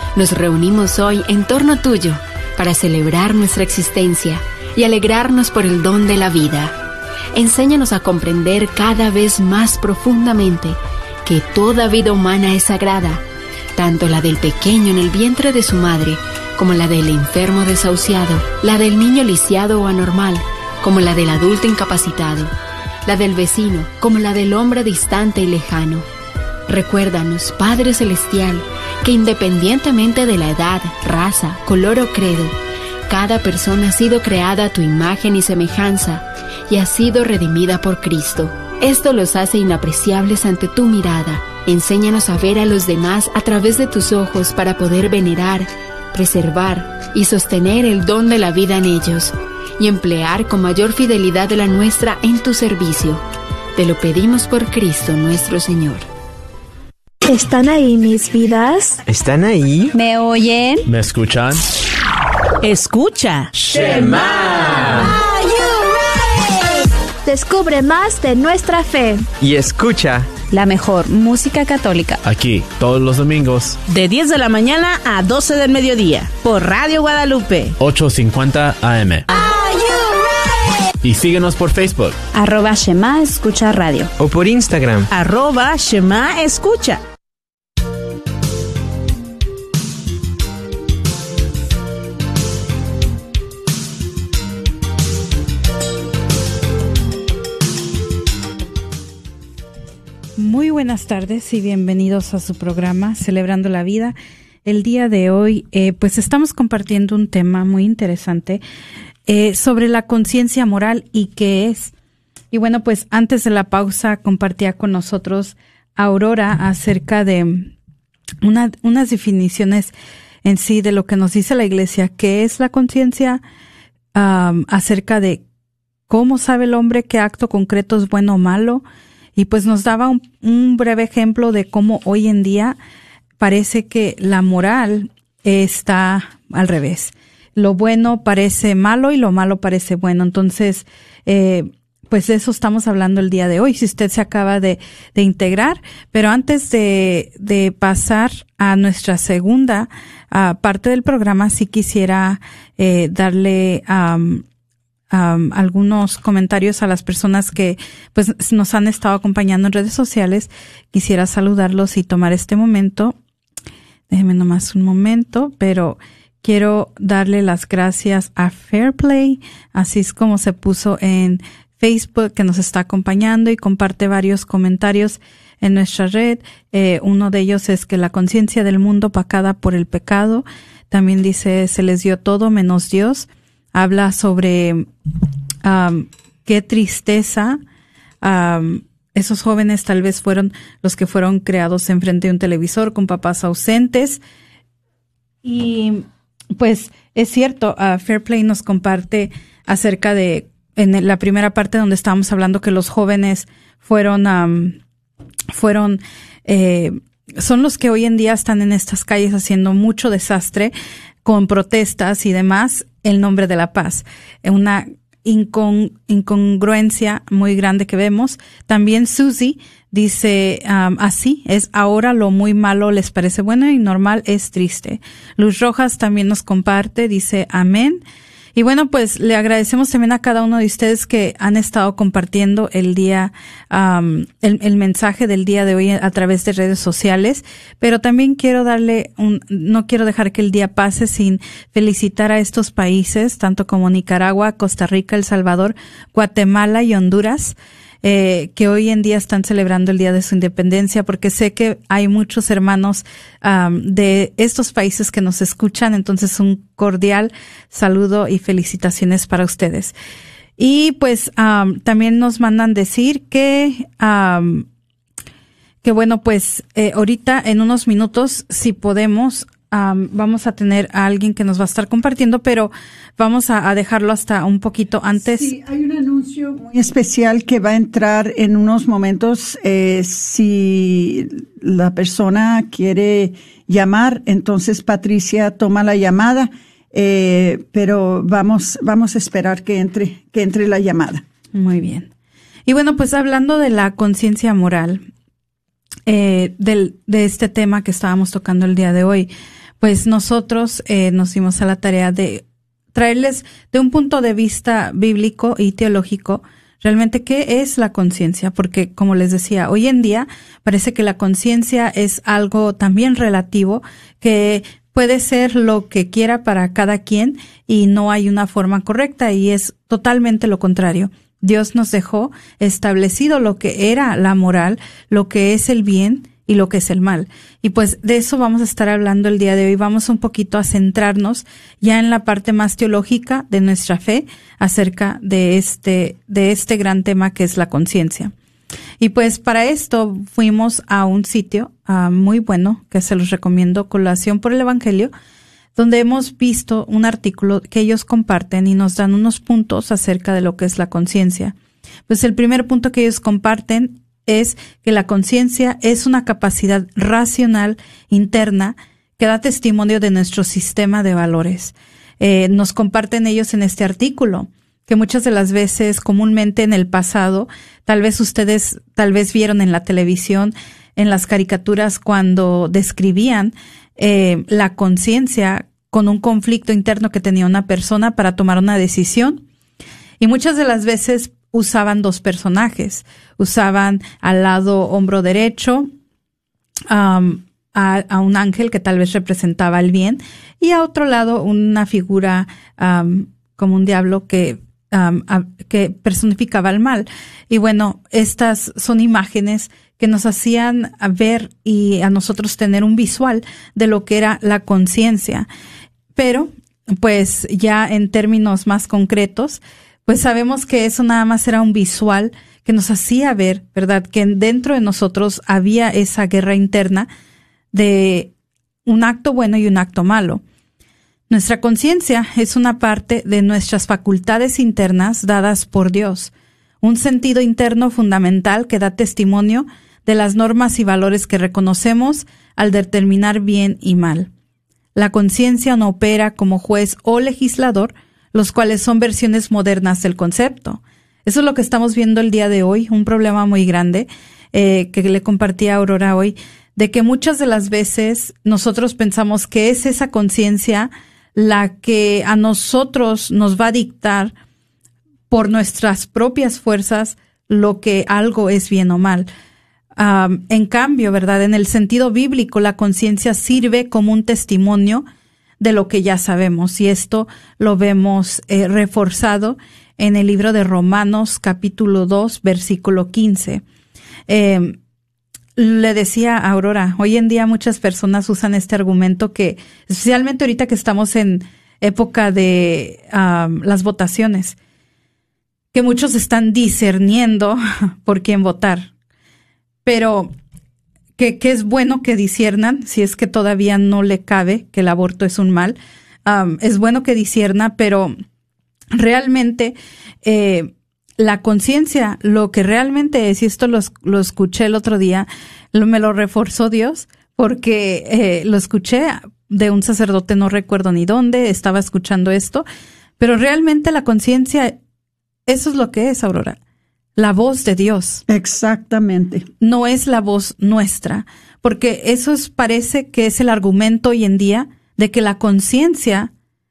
nos reunimos hoy en torno tuyo para celebrar nuestra existencia y alegrarnos por el don de la vida. Enséñanos a comprender cada vez más profundamente que toda vida humana es sagrada, tanto la del pequeño en el vientre de su madre, como la del enfermo desahuciado, la del niño lisiado o anormal, como la del adulto incapacitado, la del vecino, como la del hombre distante y lejano. Recuérdanos, Padre Celestial, que independientemente de la edad, raza, color o credo, cada persona ha sido creada a tu imagen y semejanza y ha sido redimida por Cristo. Esto los hace inapreciables ante tu mirada. Enséñanos a ver a los demás a través de tus ojos para poder venerar, preservar y sostener el don de la vida en ellos y emplear con mayor fidelidad de la nuestra en tu servicio. Te lo pedimos por Cristo nuestro Señor. ¿Están ahí mis vidas? ¿Están ahí? ¿Me oyen? ¿Me escuchan? Escucha. Shema. Descubre más de nuestra fe. Y escucha la mejor música católica. Aquí, todos los domingos. De 10 de la mañana a 12 del mediodía. Por Radio Guadalupe. 8.50 AM. Y síguenos por Facebook. Arroba Shema Escucha Radio. O por Instagram. Arroba Shema Escucha. Buenas tardes y bienvenidos a su programa Celebrando la Vida. El día de hoy, eh, pues estamos compartiendo un tema muy interesante eh, sobre la conciencia moral y qué es. Y bueno, pues antes de la pausa compartía con nosotros Aurora acerca de una, unas definiciones en sí de lo que nos dice la Iglesia, qué es la conciencia, acerca de cómo sabe el hombre qué acto concreto es bueno o malo, y pues nos daba un, breve ejemplo de cómo hoy en día parece que la moral está al revés. Lo bueno parece malo y lo malo parece bueno. Entonces, eh, pues de eso estamos hablando el día de hoy, si usted se acaba de, integrar. Pero antes de, pasar a nuestra segunda parte del programa, sí quisiera eh, darle Um, algunos comentarios a las personas que pues nos han estado acompañando en redes sociales. Quisiera saludarlos y tomar este momento. Déjenme nomás un momento, pero quiero darle las gracias a Fairplay, así es como se puso en Facebook, que nos está acompañando y comparte varios comentarios en nuestra red. Eh, uno de ellos es que la conciencia del mundo pacada por el pecado. También dice, se les dio todo menos Dios habla sobre qué tristeza esos jóvenes tal vez fueron los que fueron creados enfrente de un televisor con papás ausentes. Y pues es cierto, uh, Fairplay nos comparte acerca de, en la primera parte donde estábamos hablando que los jóvenes fueron, um, fueron, eh, son los que hoy en día están en estas calles haciendo mucho desastre con protestas y demás el nombre de la paz. Una incongruencia muy grande que vemos. También Susie dice um, así, es ahora lo muy malo les parece bueno y normal es triste. Luz Rojas también nos comparte, dice amén. Y bueno, pues le agradecemos también a cada uno de ustedes que han estado compartiendo el día, el, el, mensaje del día de hoy a través de redes sociales, pero también quiero darle un, no quiero dejar que el día pase sin felicitar a estos países, tanto como Nicaragua, Costa Rica, El Salvador, Guatemala y Honduras eh, que hoy en día están celebrando el Día de su Independencia, porque sé que hay muchos hermanos de estos países que nos escuchan, entonces un cordial saludo y felicitaciones para ustedes. Y pues también nos mandan decir que, que bueno, pues eh, ahorita en unos minutos, si podemos, vamos a tener a alguien que nos va a estar compartiendo, pero vamos a, dejarlo hasta un poquito antes. Sí, hay un anuncio muy especial que va a entrar en unos momentos. Eh, si la persona quiere llamar, entonces Patricia toma la llamada, eh, pero vamos, vamos a esperar que entre, que entre la llamada. Muy bien. Y bueno, pues hablando de la conciencia moral, eh, del, de este tema que estábamos tocando el día de hoy, pues nosotros eh, nos dimos a la tarea de traerles de un punto de vista bíblico y teológico realmente qué es la conciencia, porque como les decía, hoy en día parece que la conciencia es algo también relativo que puede ser lo que quiera para cada quien y no hay una forma correcta y es totalmente lo contrario. Dios nos dejó establecido lo que era la moral, lo que es el bien y lo que es el mal. Y pues de eso vamos a estar hablando el día de hoy. Vamos un poquito a centrarnos ya en la parte más teológica de nuestra fe acerca de este, de este gran tema que es la conciencia. Y pues para esto fuimos a un sitio ah, muy bueno que se los recomiendo, Colación por el Evangelio, donde hemos visto un artículo que ellos comparten y nos dan unos puntos acerca de lo que es la conciencia. Pues el primer punto que ellos comparten es que la conciencia es una capacidad racional interna que da testimonio de nuestro sistema de valores. Eh, nos comparten ellos en este artículo que muchas de las veces comúnmente en el pasado, tal vez ustedes tal vez vieron en la televisión, en las caricaturas cuando describían eh, la conciencia con un conflicto interno que tenía una persona para tomar una decisión. Y muchas de las veces usaban dos personajes. Usaban al lado hombro derecho a, un ángel que tal vez representaba el bien y a otro lado una figura como un diablo que, que personificaba el mal. Y bueno, estas son imágenes que nos hacían ver y a nosotros tener un visual de lo que era la conciencia. Pero, pues ya en términos más concretos, pues sabemos que eso nada más era un visual que nos hacía ver, ¿verdad? Que dentro de nosotros había esa guerra interna de un acto bueno y un acto malo. Nuestra conciencia es una parte de nuestras facultades internas dadas por Dios, un sentido interno fundamental que da testimonio de las normas y valores que reconocemos al determinar bien y mal. La conciencia no opera como juez o legislador, los cuales son versiones modernas del concepto. Eso es lo que estamos viendo el día de hoy, un problema muy grande eh, que le compartí a Aurora hoy, de que muchas de las veces nosotros pensamos que es esa conciencia la que a nosotros nos va a dictar por nuestras propias fuerzas lo que algo es bien o mal. en cambio, ¿verdad? En el sentido bíblico, la conciencia sirve como un testimonio de lo que ya sabemos. Y esto lo vemos eh, reforzado en el libro de Romanos capítulo 2, versículo 15. Em, le decía a Aurora, hoy en día muchas personas usan este argumento que, especialmente ahorita que estamos en época de las votaciones, que muchos están discerniendo por quién votar. Pero que, es bueno que disiernan, si es que todavía no le cabe que el aborto es un mal. es bueno que disierna, pero realmente eh, la conciencia, lo que realmente es, y esto lo, lo escuché el otro día, me lo reforzó Dios, porque eh, lo escuché de un sacerdote, no recuerdo ni dónde, estaba escuchando esto, pero realmente la conciencia, eso es lo que es, Aurora la voz de Dios. Exactamente. No es la voz nuestra, porque eso parece que es el argumento hoy en día de que la conciencia